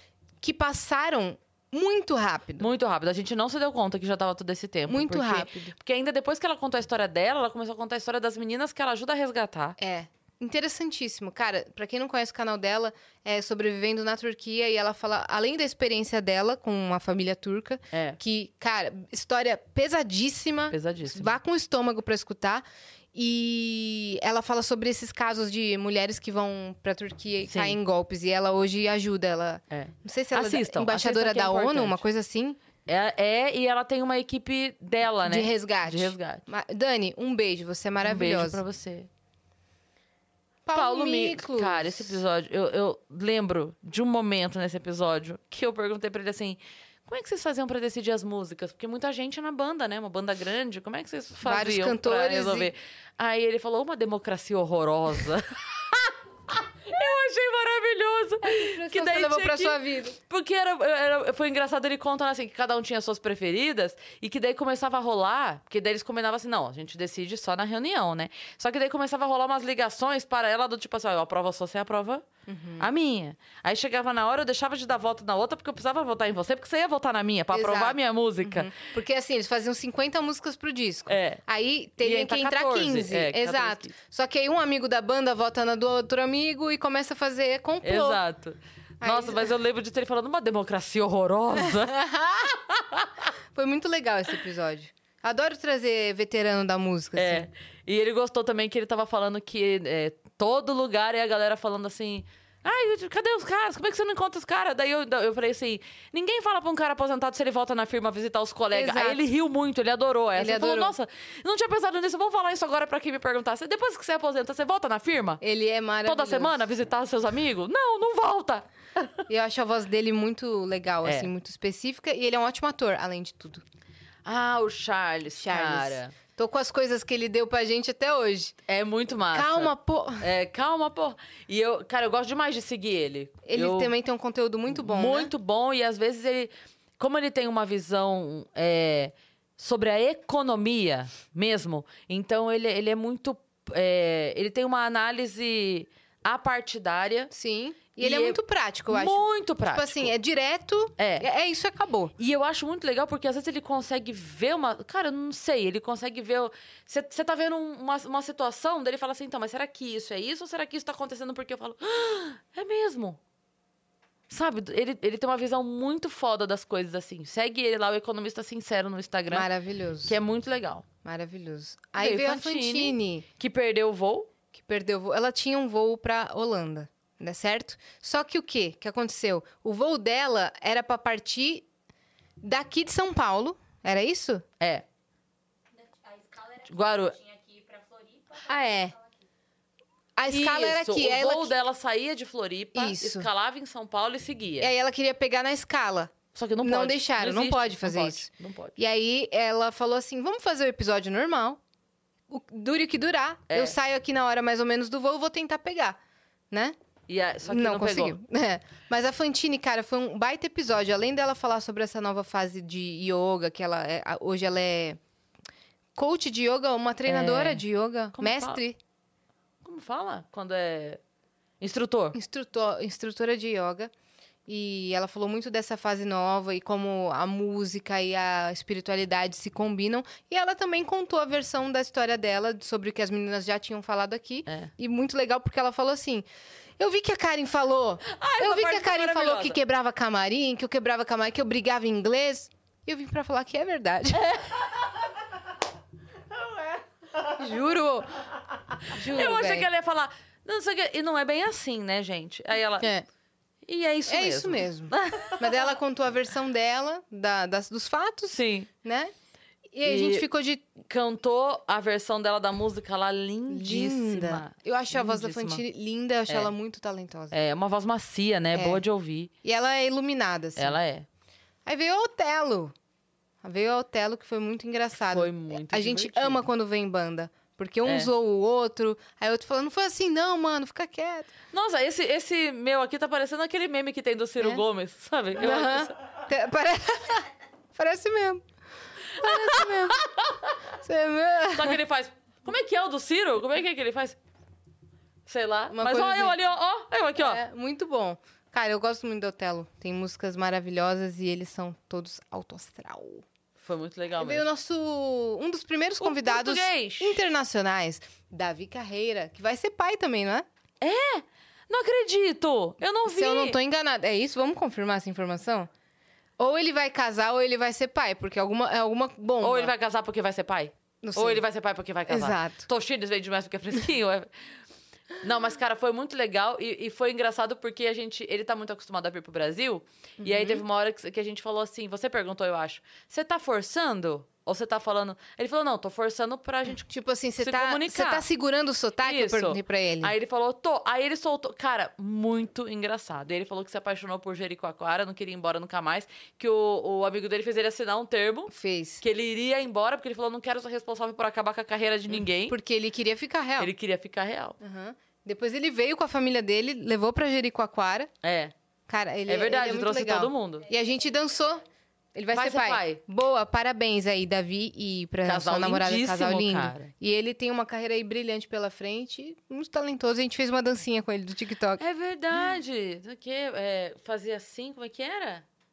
que passaram muito rápido. Muito rápido. A gente não se deu conta que já tava todo esse tempo. Muito porque- rápido. Porque ainda depois que ela contou a história dela, ela começou a contar a história das meninas que ela ajuda a resgatar. É. Interessantíssimo. Cara, pra quem não conhece o canal dela, é Sobrevivendo na Turquia e ela fala, além da experiência dela com uma família turca, É. que, cara, história pesadíssima. Pesadíssimo. Vá com o estômago pra escutar. E ela fala sobre esses casos de mulheres que vão pra Turquia e Sim. caem em golpes. E ela hoje ajuda. Ela. É. Não sei se ela Assistam, é embaixadora assistam que é da ONU, uma importante. coisa assim. É, é, e ela tem uma equipe dela, né? De De resgate. resgate. Ma- Dani, um beijo. Você é Um beijo pra maravilhosa. você. Paulo, Mi- Miklos. Cara, esse episódio... Eu, eu lembro de um momento nesse episódio que eu perguntei pra ele assim... Como é que vocês faziam pra decidir as músicas? Porque muita gente é na banda, né? Uma banda grande. Como é que vocês faziam Vários pra cantores e- resolver? Aí ele falou, uma democracia horrorosa. eu achei maravilhoso. que você levou tinha pra que- sua vida. Porque era, era- foi engraçado ele contando assim, que cada um tinha suas preferidas, e que daí começava a rolar, porque daí eles combinavam assim, não, a gente decide só na reunião, né? Só que daí começava a rolar umas ligações para ela do tipo assim, ó, eu aprovo a sua, você aprova Uhum. a minha. Aí chegava na hora, eu deixava de dar voto na outra, porque eu precisava votar em você, porque você ia votar na minha, pra aprovar a Exato. minha música. Porque assim, eles faziam 50 músicas pro disco. É. Aí teria entra que entrar 14, 15. é, 14, Exato. 15. Só que aí um amigo da banda vota na do outro amigo e começa a fazer complô. Exato. Aí- Nossa, mas eu lembro de ter ele falando uma democracia horrorosa. Foi muito legal esse episódio. Adoro trazer veterano da música, assim. É. E ele gostou também que ele tava falando que é, todo lugar é a galera falando assim. Ai, cadê os caras? Como é que você não encontra os caras? Daí eu, eu falei assim: ninguém fala pra um cara aposentado se ele volta na firma visitar os colegas. Exato. Aí ele riu muito, ele adorou essa. Ele Ele, falou: adorou. nossa, eu não tinha pensado nisso, eu vou falar isso agora pra quem me perguntar. Você- Depois que você aposenta, você volta na firma? Ele é maravilhoso. Toda semana visitar seus amigos? Não, não volta! E eu acho a voz dele muito legal, É. assim, muito específica. E ele é um ótimo ator, além de tudo. Ah, o Charles, Charles. cara. Tô com as coisas que ele deu pra gente até hoje. É muito massa. Calma, pô. É, calma, pô. E eu, cara, eu gosto demais de seguir ele. Ele eu... também tem um conteúdo muito bom, né? Muito bom. E às vezes ele. Como ele tem uma visão é, sobre a economia mesmo, então ele, ele é muito. é, ele tem uma análise apartidária. Sim. E ele E é é muito prático, eu acho. Muito Tipo prático. assim, é direto. É. É, isso e acabou. E eu acho muito legal porque às vezes ele consegue ver uma. Cara, eu não sei, ele consegue ver. Você tá vendo um- uma, uma situação, daí ele fala assim: então, mas será que isso é isso ou será que isso tá acontecendo porque eu falo, "Ah, é mesmo? Sabe, ele, ele tem uma visão muito foda das coisas assim. Segue ele lá, o Economista Sincero, no Instagram, Maravilhoso. que é muito legal. Maravilhoso. Aí Veio veio a Fantini. Fantini, Que perdeu o voo. que perdeu o voo. Ela tinha um voo pra Holanda, né, certo? Só que o quê? que aconteceu? O voo dela era pra partir daqui de São Paulo. Era isso? É. A escala era aqui. Guaru- Tinha que ir pra Floripa. Ah, é. A escala era Isso, aqui. O aí voo ela, que- dela saía de Floripa, Isso. escalava em São Paulo e e seguia. aí ela queria pegar na escala. Só que não pode. Não deixaram, não existe, pode fazer pode, isso. Não pode. E aí ela falou assim: vamos fazer o episódio normal. O- dure o que durar. É. Eu saio aqui na hora mais ou menos do voo, vou tentar pegar. Né? E a- só que não, pegou. conseguiu. É. Mas a Fantine, cara, foi um baita episódio. Além dela falar sobre essa nova fase de yoga, que ela é- a- hoje ela é coach de yoga, uma treinadora É. de yoga, Como mestre, Como fala? Quando é. Instrutor. instrutor, instrutora de yoga. E ela falou muito dessa fase nova e como a música e a espiritualidade se combinam. E ela também contou a versão da história dela sobre o que as meninas já tinham falado aqui. É. E muito legal porque ela falou assim: Eu vi que a Karen falou. eu essa parte vi que a foi Karen falou que maravilhosa." quebrava camarim, que eu quebrava camarim, que eu brigava em inglês. E eu vim pra falar que é verdade. Não é. Juro. Juro. Eu achei véi. que ela ia falar. Não sei o que. E não é bem assim, né, gente? Aí ela. É, E é isso é mesmo. isso mesmo. Mas daí ela contou a versão dela, da- das, dos fatos, Sim. né? E aí a gente E- ficou de Cantou a versão dela da música lá lindíssima. linda. Eu acho a voz da Lindíssima. Fantine linda, eu acho É. ela muito talentosa. É uma voz macia, né? É. Boa de ouvir. E ela é iluminada, assim. Ela é. Aí veio o Otelo. Veio o Otelo, que foi muito engraçado. Foi muito A gente divertido. ama quando vem banda. Porque um É. zoa o outro, aí o outro fala, não foi assim não, mano, fica quieto. Nossa, esse, esse meu aqui tá parecendo aquele meme que tem do Ciro É? Gomes, sabe? Eu Aham. acho- Te- pare- Parece mesmo. Parece mesmo. Você é mesmo. Só que ele faz. Como é que é o do Ciro? Como é que é que ele faz? Sei lá. Uma Mas ó, coisa eu assim. ali, ó, ó, eu aqui, ó. É, muito bom. Cara, eu gosto muito do Otelo. Tem músicas maravilhosas e eles são todos alto astral. Foi muito legal Veio o mesmo. nosso. Um dos primeiros O convidados português. internacionais, Davi Carreira, que vai ser pai também, não é? Não acredito! Eu não vi. Se eu não tô enganada. É isso? Vamos confirmar essa informação? Ou ele vai casar ou ele vai ser pai, porque alguma, é alguma bomba. Ou ele vai casar porque vai ser pai. Não sei. Ou ele vai ser pai porque vai casar. Exato. Toshides veio demais porque é fresquinho. é. Não, mas, cara, foi muito legal e, e foi engraçado porque a gente. Ele tá muito acostumado a vir pro Brasil. E aí teve uma hora que, que a gente falou assim: você perguntou, eu acho, você tá forçando? Ou você tá falando. Ele falou, não, tô forçando pra gente. Tipo assim, você se tá, comunicar. você tá segurando o sotaque? Isso. Eu perguntei pra ele. Aí ele falou, tô. Aí ele soltou. Cara, muito engraçado. E ele falou que se apaixonou por Jericoacoara, não queria ir embora nunca mais. Que o, o amigo dele fez ele assinar um termo. Fez. Que ele iria embora, porque ele falou, não quero ser responsável por acabar com a carreira de ninguém. Porque ele queria ficar real. Ele queria ficar real. Aham. Depois ele veio com a família dele, levou pra Jericoacoara. É. Cara, ele é verdade, ele muito trouxe legal. todo mundo. E a gente dançou. Ele vai, Vai ser, ser pai. pai. Boa, parabéns aí, Davi e pra Casal sua namorada, lindíssimo, casal lindo. cara. E ele tem uma carreira aí brilhante pela frente, muito talentoso. A gente fez uma dancinha com ele do TikTok. É verdade. Do que? É, fazia assim, como é que era?